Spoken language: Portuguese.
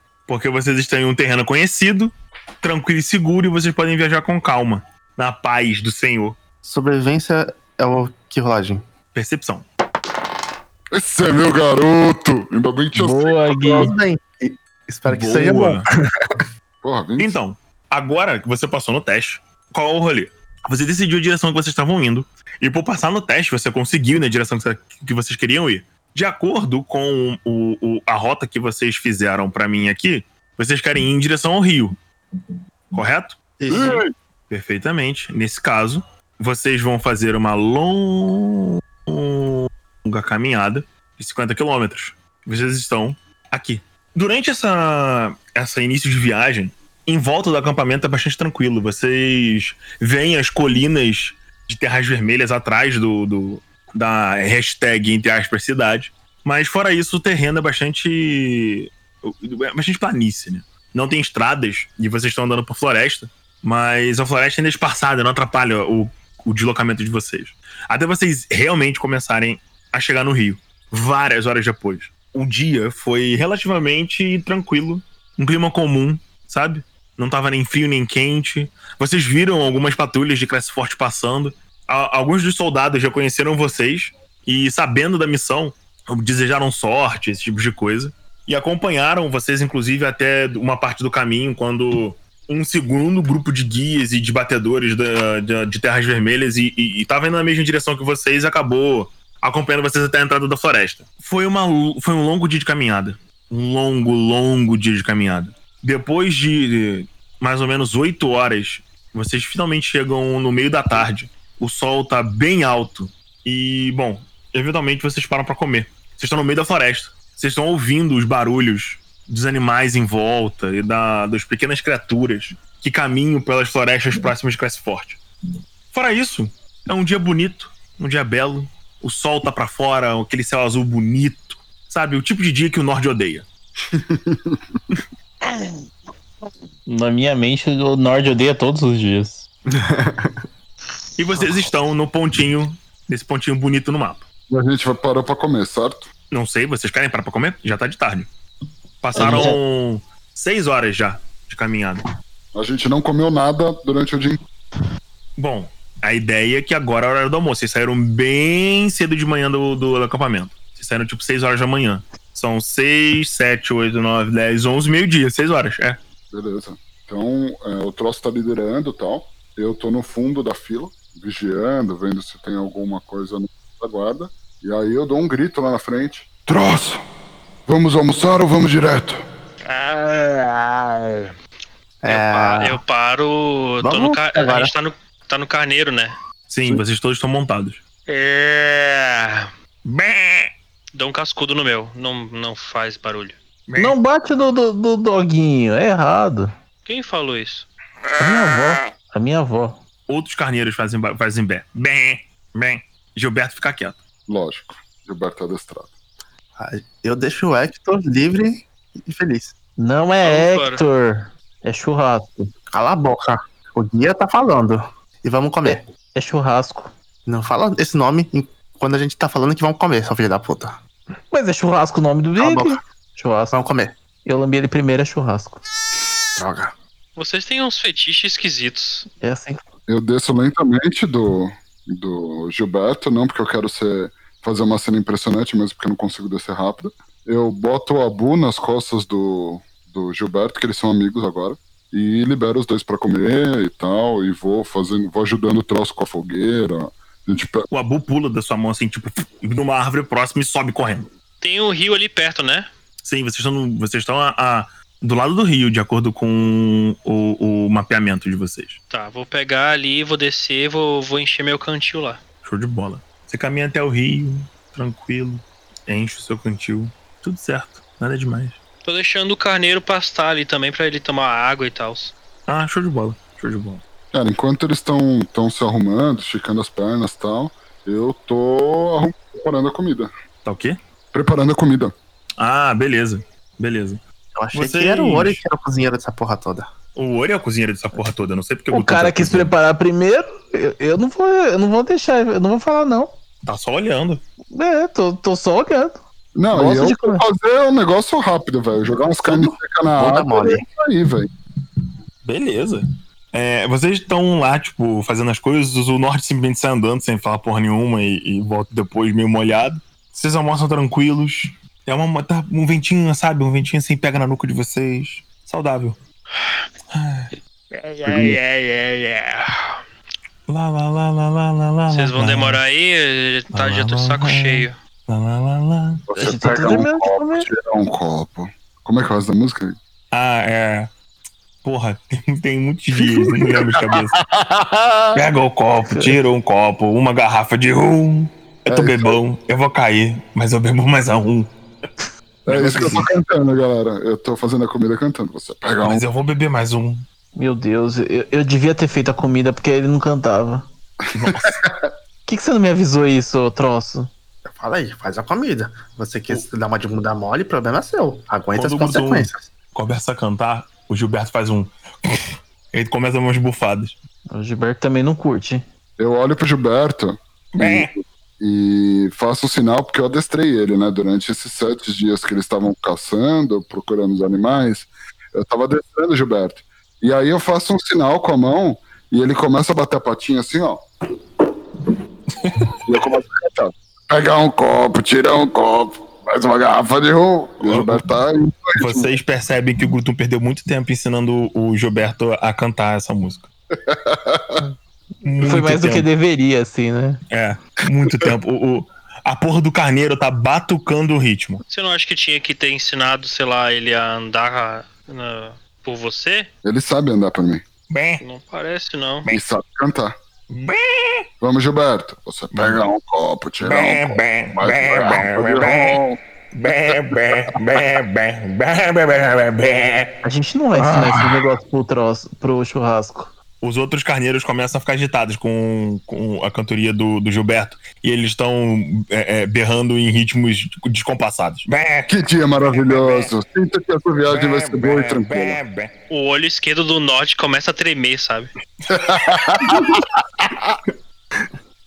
Porque vocês estão em um terreno conhecido, tranquilo e seguro, e vocês podem viajar com calma. Na paz do Senhor. Sobrevivência é o que rolagem? Percepção. Esse é meu garoto! Ainda bem que eu sei. Boa, Gui. Tudo bem. E- Espero que Boa. seja bom. Porra, vem. Então, agora que você passou no teste, qual é o rolê? Você decidiu a direção que vocês estavam indo. E por passar no teste, você conseguiu ir na direção que, você- que vocês queriam ir. De acordo com o- o- a rota que vocês fizeram pra mim aqui, vocês querem ir em direção ao rio. Correto? Isso. Perfeitamente. Nesse caso, vocês vão fazer uma longa caminhada de 50 quilômetros. Vocês estão aqui. Durante essa, essa início de viagem, em volta do acampamento é bastante tranquilo. Vocês veem as colinas de terras vermelhas atrás do, do- da hashtag, entre aspas, cidade. Mas fora isso, o terreno é bastante. é bastante planície, né? Não tem estradas e vocês estão andando por floresta. Mas a floresta ainda é espaçada, não atrapalha o, o deslocamento de vocês. Até vocês realmente começarem a chegar no rio. Várias horas depois. O dia foi relativamente tranquilo. Um clima comum, sabe? Não tava nem frio nem quente. Vocês viram algumas patrulhas de classe forte passando. A- alguns dos soldados reconheceram vocês e, sabendo da missão, desejaram sorte, esse tipo de coisa. E acompanharam vocês, inclusive, até uma parte do caminho, quando um segundo grupo de guias e de batedores da- da- de Terras Vermelhas e, e, e tava indo na mesma direção que vocês e acabou acompanhando vocês até a entrada da floresta. Foi, uma, lu- foi um longo dia de caminhada. Um longo, longo dia de caminhada. Depois de eh, mais ou menos oito horas, vocês finalmente chegam no meio da tarde. O sol tá bem alto. E, bom, eventualmente vocês param pra comer. Vocês estão no meio da floresta. Vocês estão ouvindo os barulhos dos animais em volta e da, das pequenas criaturas que caminham pelas florestas próximas de Classe Forte. Fora isso, é um dia bonito, um dia belo. O sol tá pra fora, aquele céu azul bonito. Sabe, o tipo de dia que o Nord odeia. Na minha mente, o Nord odeia todos os dias. E vocês estão no pontinho, nesse pontinho bonito no mapa. E a gente vai parar pra comer, certo? Não sei, vocês querem parar pra comer? Já tá de tarde. Passaram seis horas já de caminhada. A gente não comeu nada durante o dia. inteiro. Bom, a ideia é que agora é a hora do almoço. Vocês saíram bem cedo de manhã do, do, acampamento. Vocês saíram tipo 6 horas da manhã. São 6, 7, 8, 9, 10, 11, meio-dia, 6 horas, é. Beleza. Então, é, o troço tá liderando e tal. Eu tô no fundo da fila, vigiando, vendo se tem alguma coisa no da guarda. E aí eu dou um grito lá na frente. Troço! Vamos almoçar ou vamos direto? Ah, eu, pa- É, eu paro. tô Vamos no ca- A agora. gente tá no, tá no carneiro, né? Sim, vocês todos estão montados. É. Bé! Dou um cascudo no meu. Não, não faz barulho. Não bate no, do- do doguinho, é errado. Quem falou isso? A minha avó. A minha avó. Outros carneiros fazem, ba- fazem bé. Bé! Bé! Gilberto fica quieto. Lógico, Gilberto Adestrado. eu deixo o Hector livre e feliz. Não é Vamos Hector. É churrasco. Cala a boca. O guia tá falando. E vamos comer. É churrasco. Não fala esse nome em- quando a gente tá falando que vamos comer, sua filha da puta. Mas é churrasco o nome do Cala a vídeo. boca. Churrasco. Vamos comer. Eu lambi ele primeiro, é churrasco. Droga. Vocês têm uns fetiches esquisitos. É assim. Eu desço lentamente do, do Gilberto, não porque eu quero ser, fazer uma cena impressionante, mas porque eu não consigo descer rápido. Eu boto o Abu nas costas do, do Gilberto, que eles são amigos agora, e libero os dois pra comer e tal, e vou fazendo, vou ajudando o troço com a fogueira. A gente pe- O Abu pula da sua mão assim, tipo, numa árvore próxima e sobe correndo. Tem um rio ali perto, né? Sim, vocês estão, no- vocês estão a- a- do lado do rio, de acordo com o- o mapeamento de vocês. Tá, vou pegar ali, vou descer, vou, vou encher meu cantil lá. Show de bola. Você caminha até o rio, tranquilo, enche o seu cantil, tudo certo, nada demais. Tô deixando o carneiro pastar ali também pra ele tomar água e tal. Ah, show de bola, show de bola. Cara, enquanto eles estão se arrumando, esticando as pernas e tal, eu tô arrum- preparando a comida. Tá o quê? Preparando a comida. Ah, beleza, beleza. Eu achei Vocês- que era o Ori que era o cozinheiro dessa porra toda. O Ori é o cozinheiro dessa porra toda, eu não sei porque O botou cara essa quis coisa. preparar primeiro. Eu, eu não vou, eu não vou deixar, eu não vou falar não. Tá só olhando. É, tô, tô só olhando. Não, e Gosto eu de vou comer. fazer um negócio rápido, velho. Jogar uns carnes secas na Bunda água mole. e é aí, velho. Beleza. É, vocês estão lá, tipo, fazendo as coisas, o Norte simplesmente sai andando sem falar porra nenhuma e, e volta depois meio molhado. Vocês almoçam tranquilos. É uma, uma- tá um ventinho, sabe? Um ventinho assim pega na nuca de vocês. Saudável. Uhum. É, é, é, é, é. Lá, lá, lá, lá, lá, lá, lá. Vocês vão lá, demorar aí? Tá, já tô de saco cheio. Lá, lá, lá, lá. Você Você tá pega terminando um de copo, comer. tira um copo. Como é que faz da música? Ah, é. Porra, tem, tem muitos dias, não lembro de cabeça. Pega o copo, tira um copo, uma garrafa de rum. Eu tô É, bebão, eu vou cair, mas eu bebo mais um. a rum. É isso que eu tô cantando, galera. Eu tô fazendo a comida cantando. Você pega um. Mas eu vou beber mais um. Meu Deus, eu, eu devia ter feito a comida porque ele não cantava. Por que, que você não me avisou isso, ô troço? Fala aí, faz a comida. Você quis dar uma de bunda mole, problema é seu. Aguenta Quando as o Gutum consequências. Começa a cantar, o Gilberto faz um. Ele começa umas bufadas. O Gilberto também não curte. Eu olho pro Gilberto e faço um sinal, porque eu adestrei ele, né? Durante esses sete dias que eles estavam caçando, procurando os animais, eu tava adestrando o Gilberto. E aí eu faço um sinal com a mão e ele começa a bater a patinha assim, ó. e eu começo a cantar. Pegar um copo, tirar um copo, mais uma garrafa de rum. E o Gilberto tá aí. Vocês percebem que o Gutum perdeu muito tempo ensinando o Gilberto a cantar essa música. Foi Muito mais do que tempo. deveria, assim, né? É, muito tempo. O, o- a porra do carneiro tá batucando o ritmo. Você não acha que tinha que ter ensinado, sei lá, ele a andar na- por você? Ele sabe andar pra mim. Bem, Não parece, não. Ele sabe cantar. bem, Vamos, Gilberto. Você pega um copo, tirar um bem, copo. bem, Mais uma garrafa de bem, é, bem. rum. Bé, bé, bé, bé, bé, bé, bé, bé, bé. A gente não vai ensinar esse negócio pro troço, pro churrasco. Os outros carneiros começam a ficar agitados com, com a cantoria do, do Gilberto. E eles estão é, é, berrando em ritmos descompassados. Bé, Que dia maravilhoso! Sinta que essa viagem vai ser boa e tranquila. bé, bé. O olho esquerdo do norte começa a tremer, sabe?